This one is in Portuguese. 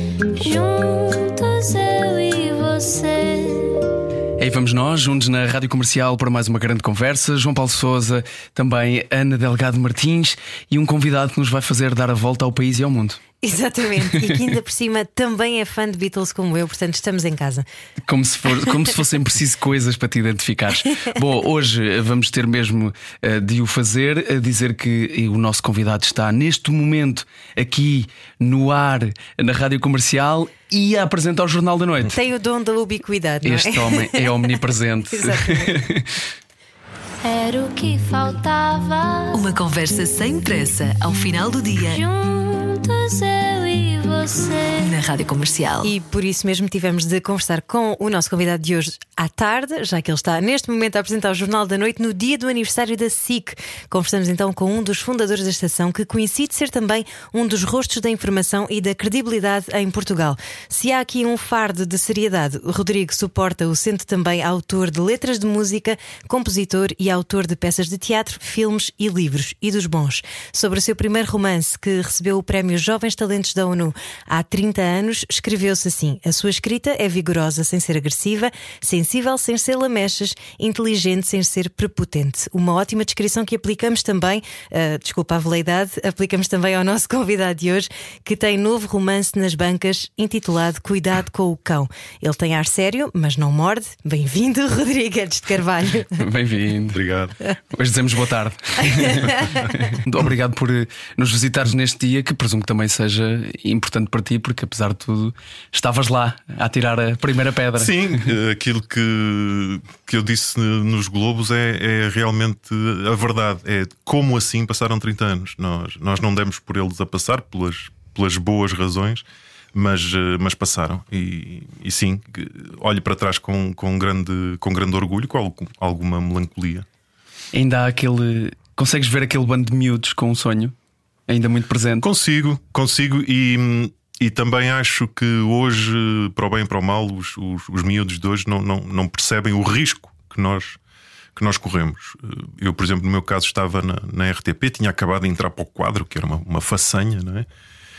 Juntos eu e você. Aí vamos nós, juntos na Rádio Comercial para mais uma grande conversa. João Paulo Souza, também Ana Delgado Martins e um convidado que nos vai fazer dar a volta ao país e ao mundo. Exatamente, e que ainda por cima também é fã de Beatles como eu, portanto estamos em casa. Como se, for, como se fossem preciso coisas para te identificares. Bom, hoje vamos ter mesmo uh, de o fazer, a dizer que o nosso convidado está neste momento aqui no ar, na rádio comercial e a apresentar o Jornal da Noite. Tem o dom da ubiquidade. Não é? Este homem é omnipresente. Exatamente. Era o que faltava. Uma conversa sem pressa ao final do dia Juntos eu e você. na Rádio Comercial. E por isso mesmo tivemos de conversar com o nosso convidado de hoje à tarde, já que ele está neste momento a apresentar o Jornal da Noite no dia do aniversário da SIC. Conversamos então com um dos fundadores da estação, que coincide ser também um dos rostos da informação e da credibilidade em Portugal. Se há aqui um fardo de seriedade, o Rodrigo suporta-o, sendo também autor de letras de música, compositor e autor de peças de teatro, filmes e livros, e dos bons. Sobre o seu primeiro romance, que recebeu o prémio Jovens Talentos da ONU há 30 anos, escreveu-se assim: A sua escrita é vigorosa sem ser agressiva, sensível sem ser lamechas, inteligente sem ser prepotente. Uma ótima descrição que aplicamos também, ah, desculpa a veleidade, aplicamos também ao nosso convidado de hoje, que tem novo romance nas bancas intitulado Cuidado com o Cão. Ele tem ar sério, mas não morde. Bem-vindo, Rodrigues de Carvalho. Bem-vindo. Obrigado. Hoje dizemos boa tarde. Obrigado por eh, nos visitares neste dia, que presumo que também seja importante para ti, porque apesar de tudo, estavas lá a tirar a primeira pedra. Sim, eh, aquilo que, que eu disse nos Globos é, é realmente a verdade. É como assim passaram 30 anos. Nós, nós não demos por eles a passar pelas, pelas boas razões. Mas, eh, mas passaram e, e sim, olho para trás com, com, grande, com grande orgulho, com algum- alguma melancolia. Ainda há aquele. Consegues ver aquele bando de miúdos com um sonho? Ainda muito presente. Consigo, consigo e, e também acho que hoje, para o bem e para o mal, os, os, os miúdos de hoje não, não, não percebem o risco que nós, que nós corremos. Eu, por exemplo, no meu caso, estava na, na RTP, tinha acabado de entrar para o quadro, que era uma, uma façanha, não é?